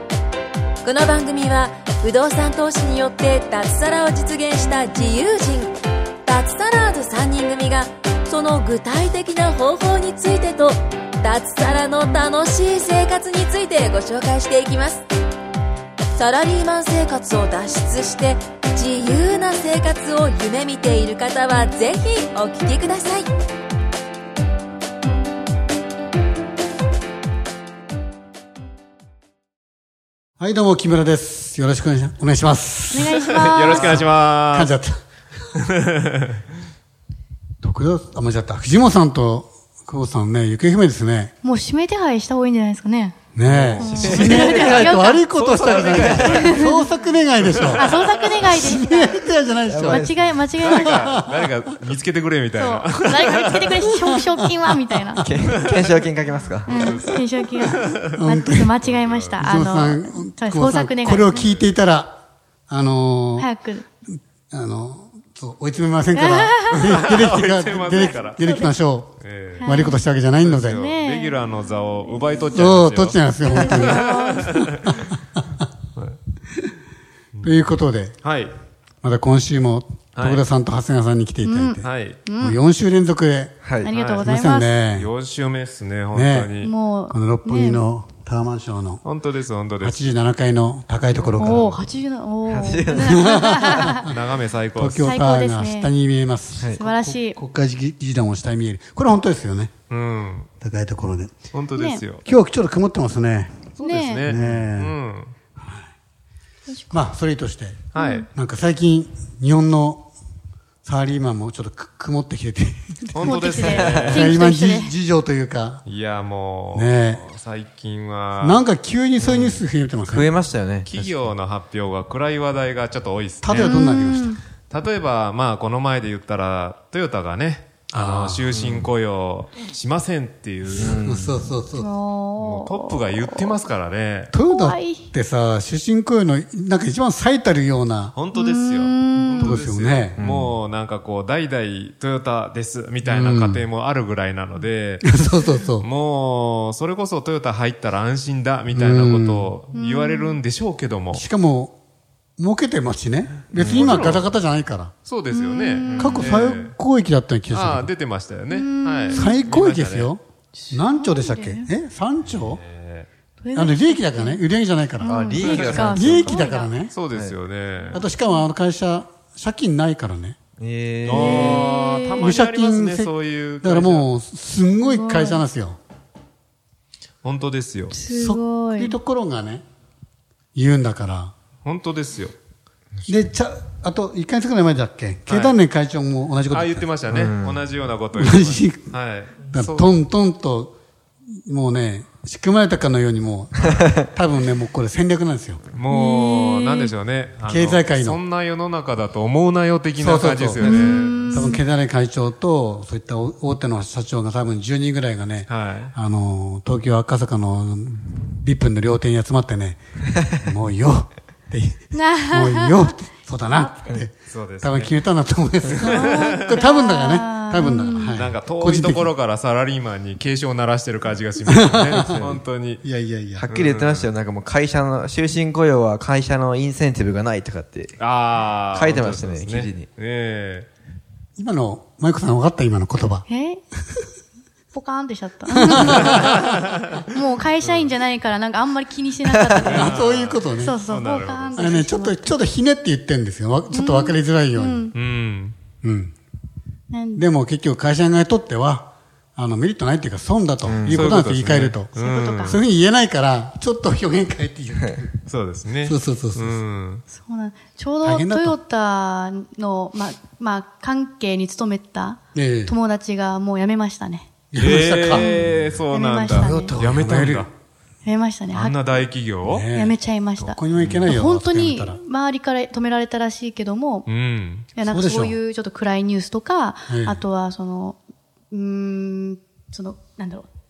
この番組は不動産投資によって脱サラを実現した自由人脱サラーズ3人組がその具体的な方法についてと脱サラの楽しい生活についてご紹介していきますサラリーマン生活を脱出して自由な生活を夢見ている方はぜひお聞きくださいはい、どうも、木村です。よろしくお願いしお願いします。お願いしよろましすくお願いしま噛んす。じゃった。 徳田、あ、間違った。藤本さんと久保田さんね、行方不明ですね。もう指名手配した方がいいんじゃないですかね。ねえ。指名手配って悪いことしたわけじゃない。捜索願いでし ょ。あ、捜索願いでし指名手配じゃないでしょ。た。間違え、間違えました。誰か見つけてくれみたいな。そう。誰か見つけてくれ、奨賞金はみた いな。け懸賞金かけますかうん、懸賞金は。まちょっと間違えました。あ藤本の、さん、そうです久保捜田さん索願い。これを聞いていたら、あのー、早く。あの、そう、追い詰めません から、出てきて 追い詰めません出て出からて、出てきましょう。え悪いことしたわけじゃないので。えねえレギュラーの座を奪い取っちゃそうう、んですよ。取っちゃいますよ、本当 に。ということで、はい。また今週も、はい徳田さんと長谷川さんに来ていただいて、はい。もう4週連続で、はあい。りがとうごすいまざいせんます。ね。 4週目ですね、本ね当に。もう、この六本木ね。のタワーマンションの本当です、本当です。 87階の高いところおおか87、おお素眺め最高ら、東です。京タワー最高がですね下に見えます。晴らしい。国会議事堂も下に見える。これ本当ですよね。うん。高いところで。本当ですよ。今日ちょっと曇ってますね。そうですね。ねえうん。まあ、それいいとして。はい。なんか最近、日本のサラリーマンもちょっとく曇ってきてて、本当ですもう適ね。正サラリーマン天気と一緒でじ事情というか、いや、もねう、最近は、なんか急にそういうニュース増えてます 増ね。えましたよね。企業の発表が暗い話題がちょっと多いですね。例えばどんなのありまし例えば、まあ、この前で言ったら、トヨタがね、あの、終身雇用しませんっていう、たそうそうそう。もうトップが言ってますからね。トヨタ怖いってさ、主人公用の、なんか一番最たるような、本当ですよ。本当ですよそうですよねもうなんかこう、代々トヨタですみたいな家庭もあるぐらいなので、そうそうそう。もう、それこそトヨタ入ったら安心だみたいなことを言われるんでしょうけども、しかも、儲けてますしね。別に今もちろガタんガタじゃないから。そうですよね。過去え最え高益だったような気あがあ、する。出てましたよね。はい。最高益です見まよ。何兆でしたっけえ ?3 兆どれぐあらいの、利益だからね。売り上げじゃないかあ、ら。利益がそさっ。利益だからねしたね。。そうですよね。あと、しかもあの会社、借金ないからね。えーああ、たまにありますね、せそういう。だからもう、すんごい会社なんですよ。本当ですよ。すそごういうい。ところがね、言うんだから。本当ですよ。で、ちゃ、あと、1ヶ月くらい前だっけ経団連会長も同じこあとあ、言っ言っててまましたね。同じようなことを言同じってましたはい。だそからうトントンと、もうね、仕組まれたかのようにも う、多分ね、もうこれ戦略なんですよ。もう、なんでしょうね。あの経済界のそんな世の中だと思うなよ的な感じですよそうね。多分経団連会長と、そういった大大手の社長が多分10人ぐらいがね、はい。あの、東京赤坂のリップンの料亭に集まって ね、もういいよって言う、もういいよって、そうだなって、そうです多分ね。決めたんだと思いますよ。これ多分だからね、多分だから。はいなんか個遠い人的とにころからサラリーマンに警鐘を鳴らしてる感じがしますよね。本当に。いやいやいやは。っきり言ってましたよ。なんかもう会社の、終身雇用は会社のインセンティブがないとかって。ああ。書いてましたね本当記事にねえ今の、マイコさん分かった今の言葉。えポカーンってしちゃ った。もう会社員じゃないから、なんかあんまり気にしてなかったです。あそういうことね。そうそう、ポなーるほどカーンあれね、ちょっと、ちょっとひねって言ってんですよ。わちょっと分かりづらいように。え。うん。うん。なんででも結局会社側にとっては、あの、メリットないっていうか損だということなんですよ、そう言いういことで換えると。すねそういうことか。そういうふうに言えないから、ちょっと表現変えて言う。 そうですね。そうそうそうそううん。そうなんちょ大う変だどとトヨタの、まあ、まあ、関係に勤めたええ友達がもう辞めましたね。やりましたか。ええ、そうなんだやめました。ねやめたんやだめ。辞めましたね。あんはな大企業ね辞めちゃいましどた。こにも行けないよ。本当にあそこやめ周りから止められたらしいけども、ういん。やなんそかうでしょそういうちょっと暗いニュースとかええ、あとはその、うーん、その、なんだろう。